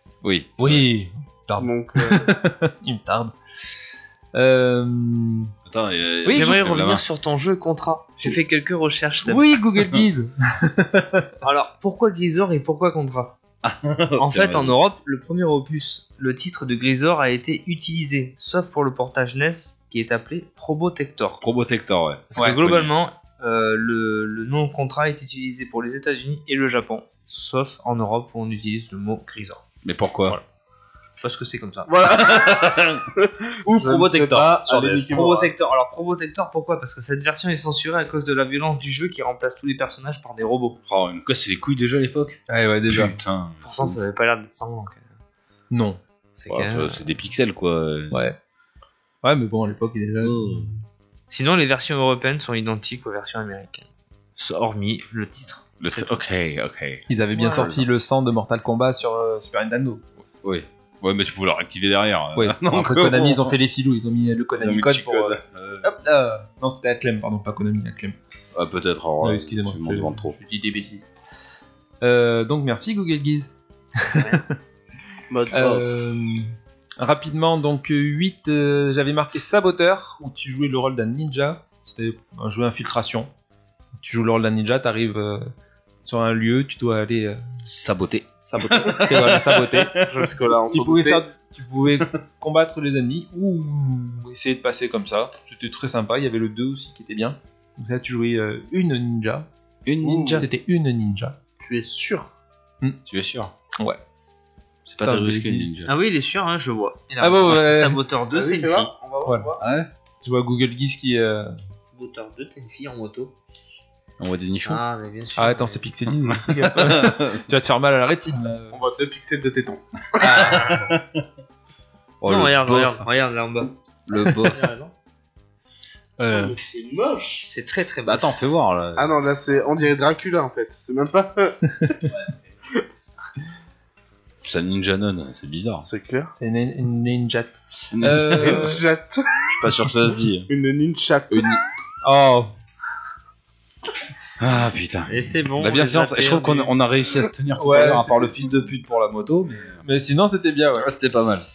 Oui. Oui, hein. Ah. Donc, euh, il me tarde. Euh, Attends, euh, Oui, j'aimerais lève la main. revenir sur ton jeu contrat. J'ai fait quelques recherches. Seb. Oui, Google Biz. Alors, pourquoi Grisor et pourquoi contrat En Ok, fait, en Ah, vas-y. Europe, le premier opus, le titre de Grisor a été utilisé, sauf pour le portage NES qui est appelé Probotector. Probotector, ouais. Parce que globalement, euh, le, le nom de contrat est utilisé pour les États-Unis et le Japon, sauf en Europe où on utilise le mot Grisor. Mais pourquoi Parce que c'est comme Ah, ça. voilà. Ou Je ne sais pas, Probotector sur allez, NES. niquez-moi. Probotector. Alors Probotector, pourquoi Parce que cette version est censurée à cause de la violence du jeu qui remplace tous les personnages par des robots. Oh, mais quoi, c'est les couilles déjà à l'époque Ouais, ouais, déjà. Putain. Pourtant, ça avait pas l'air d'être sanglant. quand même. Non. C'est quand Ouais, même- ça, C'est des pixels, quoi. Ouais. Ouais, mais bon, à l'époque, il est déjà. Sinon, les versions européennes sont identiques aux versions américaines. Hormis le titre. Le t- ok, ok. Ils avaient bien Ouais. sorti le sang de Mortal Kombat sur euh, Super Nintendo. Oui. Ouais, mais tu peux leur activer derrière. Ouais. non, Après comment Konami, ils ont fait les filous, ils ont mis le Ils ont Konami mis le code petit pour. code. euh, Hop là Non, c'était Atlem, pardon, pas Konami, Atlem. Ah, peut-être. alors, Ouais, euh, excusez-moi. Tu m'en demandes trop. Je dis des bêtises. Euh, donc merci Google Guise. Oh. Mode off. Euh, rapidement, donc 8, j'avais marqué Saboteur, où tu jouais le rôle d'un ninja. C'était un jeu infiltration. Tu joues le rôle d'un ninja, t'arrives euh, sur un lieu, tu dois aller euh, Saboter. saboter. Tu dois aller saboter. Parce que là, on Tu s'en pouvais, doutait. faire- tu pouvais combattre les ennemis ou essayer de passer comme ça. C'était très sympa. Il y avait le 2 aussi qui était bien. Donc là, tu jouais euh, une ninja. Une ninja. C'était une ninja. Tu es sûr Hmm. Tu es sûr Ouais. C'est pas très Putain, risqué, j'ai une dit- ninja. Ah oui, il est sûr, hein, je vois. Et là, Ah bon, ouais. Saboteur 2, Vas-y, c'est une fais fille. voir, on va voir, Voilà. on va voir. Ah ouais Tu vois Google Geese qui. euh, Saboteur 2, t'es une fille en moto. On voit des nichons. Ah, mais bien sûr. Ah, attends, c'est pixelisé. tu vas te faire mal à la rétine. là. On voit deux pixels de téton. Oh, Ah. non, le Oh. regarde, bof. regarde, regarde là en bas. Le bof. Il a raison. Euh, Mais c'est moche C'est très très Bah, bas. attends, fais voir là. Ah non, là, c'est on dirait Dracula en fait. C'est même pas. C'est un ninja non, c'est bizarre. c'est clair. c'est une, une ninja. Une Euh, jatte. Je suis pas sûr que ça se dit. Une ninja. oh, Ah putain. Et c'est bon. la on bienséance, les a et je trouve qu'on perdus. on a réussi à se tenir tout Ouais, à l'heure, à c'est- part le fils de pute pour la moto, mais mais sinon, c'était bien, ouais. Ah, c'était pas mal.